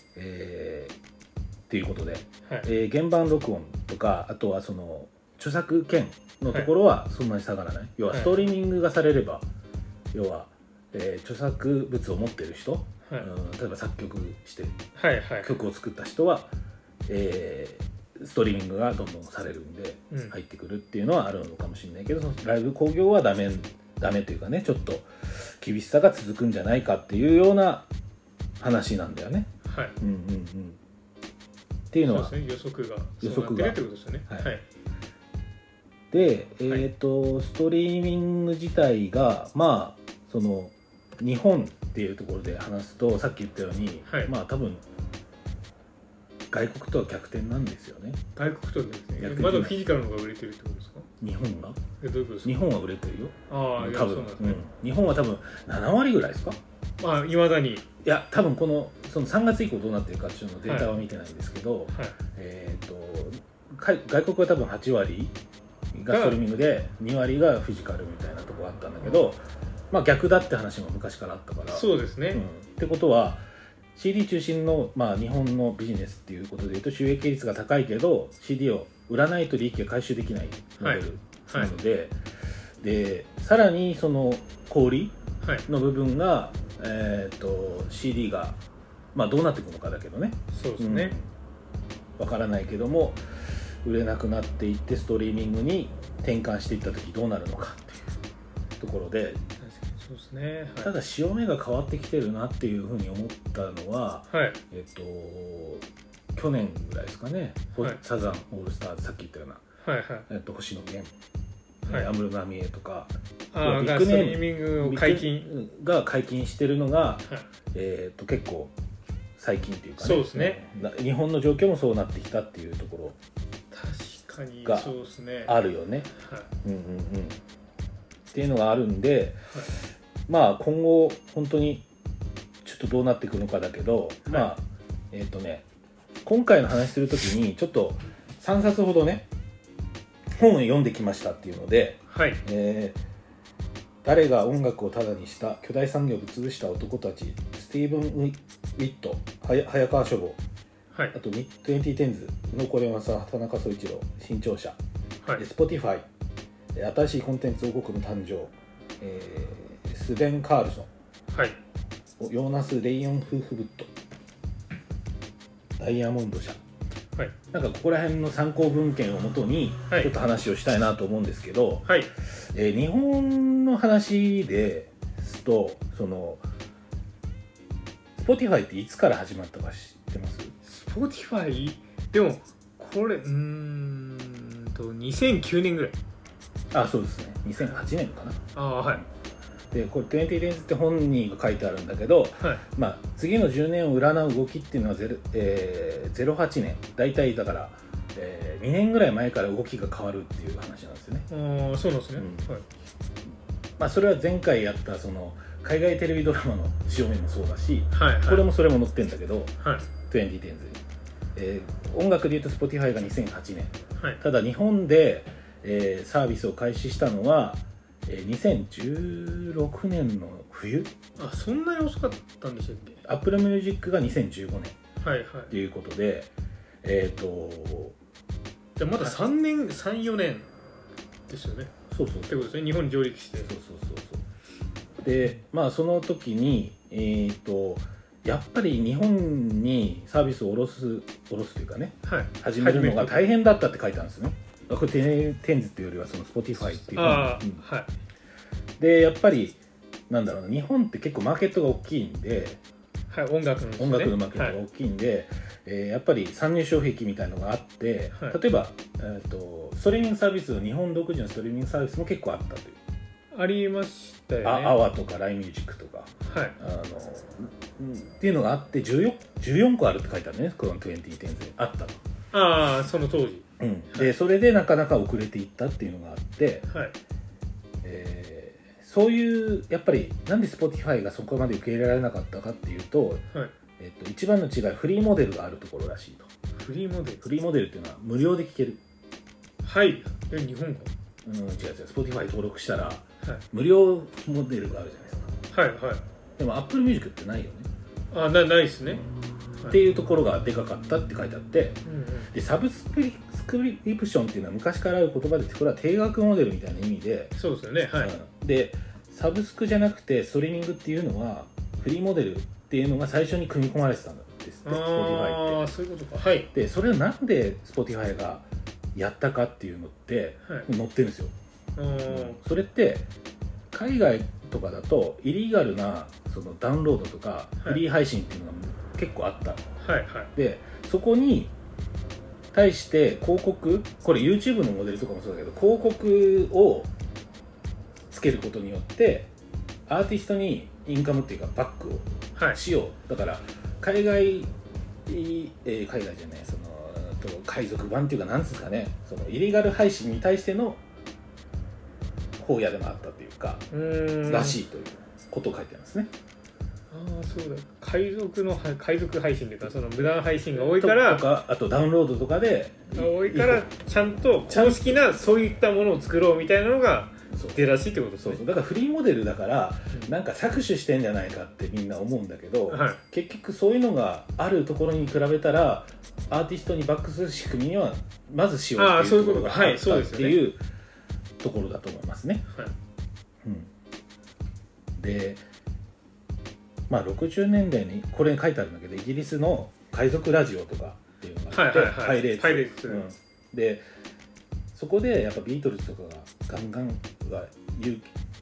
えーっていうことで、はいえー原盤録音とかあとはその著作権のところはそんなに下がらない、要ははいストリーミングがされれば、要は、えー著作物を持ってる人はいうん例えば作曲してはいはい曲を作った人は、えーストリーミングがどんどんされるんでうん入ってくるっていうのはあるのかもしれないけどそのライブ興行はダメダメというかねちょっと厳しさが続くんじゃないかっていうような話なんだよね。はいうんうんうん、っていうそのうではすね予測が予測そうながってるってことですよねはいはいで、えはいー、とストリーミング自体がまあその日本っていうところで話すとさっき言ったように、はいまあ多分外国とは逆転なんですよね外国とですね逆にまだフィジカルの方が売れてるってことですか日本がえどういうことです日か本は売れてるよああい多やそう分なんですうねん、日本は多分7割ぐらいですかまあいまだに、いや多分このその3月以降どうなってるかっていうのデータは見てないんですけど、はい、えー、とか外国は多分8割がストリーミングで2割がフィジカルみたいなとこがあったんだけど、まあ、逆だって話も昔からあったからそうですね、うんってことは CD 中心の、まあ、日本のビジネスっていうことでいうと収益率が高いけど CD を売らないと利益が回収できないモデルはないので,、でさらにその小売りはいの部分が、えー、と CD が、まあ、どうなっていくのかだけどねそうですね、うん、わからないけども売れなくなっていってストリーミングに転換していった時どうなるのかっていうところで確かにそうですねただ潮目が変わってきてるなっていうふうに思ったのははい、はい、えっと去年ぐらいですかね、ほはいサザンオールスターズさっき言ったような、はいはいえっと、星野源、はいえー安室奈美恵とかああビッがグスネトームリーミングを解禁、が解禁してるのが、はい、えっと結構最近っていうかそうですねうんな日本の状況もそうなってきたっていうところ確かにがそうですねあるよね。はいうんうんうん、っていうのがあるんで、まあ今後本当にちょっとどうなっていくのかだけど、いまあえっ、とね今回の話する時にちょっと3冊ほどね本を読んできましたっていうので、はいえー誰が音楽をタダにした巨大産業をぶっ潰した男たちスティーブン・ウィウィットはや早川書房はいあとミ2010ズのこれはさ田中総一郎新潮社はいで Spotify えー新しいコンテンツ王国の誕生、えースベン・カールソはいンヨーナス・レイオン・フーフブットダイヤモンド社はいなんかここら辺の参考文献をもとにはいちょっと話をしたいなと思うんですけど、はいえー日本の話ですとその Spotify っていつから始まったか知ってます Spotify でもこれうーんと2009年ぐらいあそうですね2008年かなああはいでこれ20 days って本に書いてあるんだけど、はいまあ、次の10年を占う動きっていうのはゼロ、えー、08年大体だから、え2年ぐらい前から動きが変わるっていう話なんですよね、ああそうなんですね、うんはいまあ、それは前回やったその海外テレビドラマの潮目もそうだしはいはいこれもそれも載ってんだけどはい20 days に、えー音楽でいうと Spotify が2008年はいただ日本で、えーサービスを開始したのは、えー2016年の冬あそんなに遅かったんでしたっけ Apple Music が2015年はいはいっていうことでえっ、とじゃあまだ3年34年ですよねそうそうっそてうことですね日本に上陸してそうそうそうそうでまあその時にえっ、とやっぱり日本にサービスを下ろす下ろすというかねはい始めるのが大変だったって書いてあるんですねこれテテンズっていうよりはその Spotify っていうああ、うんはいでやっぱりなんだろうな日本って結構マーケットが大きいんではい音楽のですね音楽のマーケッはいトが大きいんで、えーやっぱり参入障壁みたいのがあって、はい例えば、えー、とストリーミングサービスの日本独自のストリーミングサービスも結構あったという、ありましたよねあアワとか LINE ミュージックとかはいあの、うんっていうのがあって 14, 14個あるって書いてあるねこの2010であったの、ああその当時うん、でそれでなかなか遅れていったっていうのがあって、はいえーそういうやっぱりなんで Spotify がそこまで受け入れられなかったかっていうと,、はいえっと一番の違いフリーモデルがあるところらしいと。フリーモデルフリーモデルっていうのは無料で聴ける、はいえ日本うん、違う違う Spotify 登録したらか無料モデルがあるじゃないですかはいはいはいでも Apple Music ってないよね、あなないですねっていうところがでかかったって書いてあってうんうんでサブスクリスクリプションっていうのは昔からある言葉でこれは定額モデルみたいな意味で、そうですよねはいうんでサブスクじゃなくてストリーミングっていうのはフリーモデルっていうのが最初に組み込まれてたんですって Spotify ってああそういうことかはいでそれをなんで Spotify がやったかっていうのってはい載ってるんですよあーそれって海外とかだとイリーガルなそのダウンロードとかはいフリー配信っていうのが結構あった、はいはいでそこに対して広告これ YouTube のモデルとかもそうだけど広告をつけることによってアーティストにインカムっていうかバックをはいしようだから海外、えー海外じゃないそのえーと海賊版っていうかなんつうんですかねそのイリガル配信に対しての荒野でもあったというか、うーんらしいということを書いてあるんですねあああそうだ海賊のは海賊配信というかその無断配信が多いからとかあとダウンロードとかで多いからちゃんと公式なそういったものを作ろうみたいなのがそう出だしってことですそうねそうだからフリーモデルだからうんなんか搾取してんじゃないかってみんな思うんだけど、はい結局そういうのがあるところに比べたらアーティストにバックする仕組みにはまずしようあっあてそういいううとこことろかがあはっいたそうっですてよねいうところだと思いますね。はいうん、でまあ60年代にこれに書いてあるんだけどイギリスの海賊ラジオとかっていうのがあって、はいはいはいパイレーツパイレーツうん、でそこでやっぱビートルズとかがガンガンは